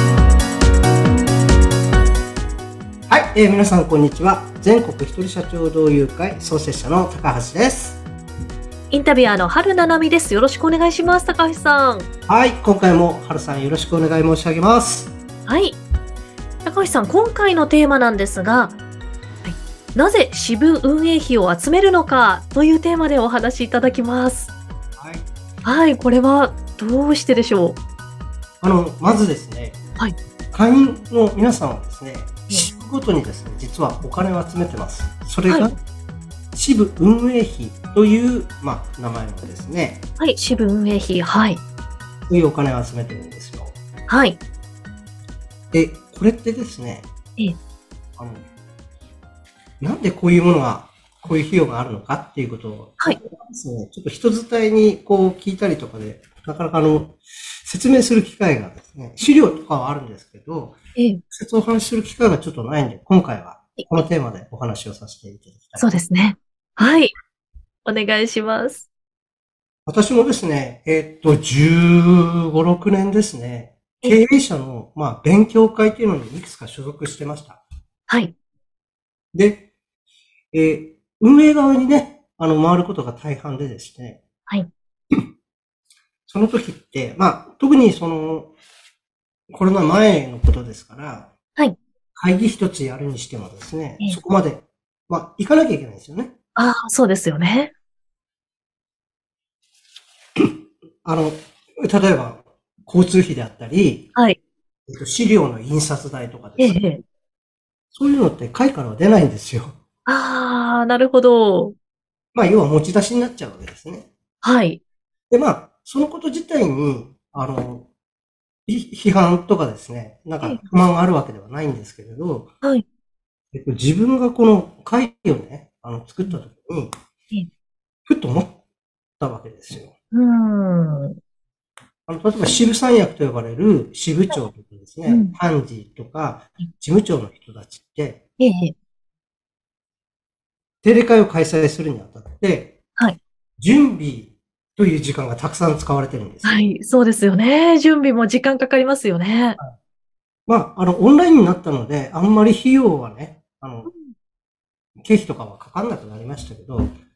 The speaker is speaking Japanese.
はい、えー皆さんこんにちは全国一人社長同友会創設者の高橋ですインタビュアーの春菜奈美です。よろしくお願いします、高橋さん。はい今回も春さんよろしくお願い申し上げますはい。高橋さん、今回のテーマなんですが、はい、なぜ支部運営費を集めるのかというテーマでお話しいただきます。はいはい、これはどうしてでしょあのまずですね、はい会員の皆さんはですねえ支部ごとにですね実はお金を集めてますそれはがい支部運営費という、まあ、名前のですねうはい、支部運営費。はい。というお金を集めてるんですよはい。でこれってですねええあのなんでこういうものがこういう費用があるのかっていうことを、はいですね、ちょっと人伝いにこう聞いたりとかでなかなかあの説明する機会がですね資料とかはあるんですけど、ええ、直接お話しする機会がちょっとないんで、今回はいこのテーマでお話をさせていただきたい。そうですね。はい。お願いします。私もですね、えっと、15、6年ですね、経営者の、まあ、勉強会っていうのにいくつか所属してました。はい。で、えー運営側にね、あの、回ることが大半でですね、はい。 その時って、まあ、特にその、コロナ前のことですから、はい。会議一つやるにしてもですねええ、そこまで、まあ、行かなきゃいけないんですよね。ああ、そうですよね。あの、例えば、交通費であったり、はい。えっと資料の印刷代とかえですね。え。そういうのって会からは出ないんですよ。ああ、なるほど。まあ、要は持ち出しになっちゃうわけですね。はい。で、まあ、そのこと自体に、あの、い批判とかですね、なんええか不満があるわけではないんですけれど、はいえっと、自分がこの会をね、あの、作った時えに、ふっと思ったわけですよ。うーん。あの、例えば支部三役と呼ばれる支部長とかですね、うん判事とかうん、事務長の人たちって、ええ。定例会を開催するにあたって、はい準備という時間がたくさん使われてるんですよ。はい、そうですよね。準備も時間かかりますよね。まあ、あの、オンラインになったので、あんまり費用はね、あの、経費とかはかかんなくなりましたけど、は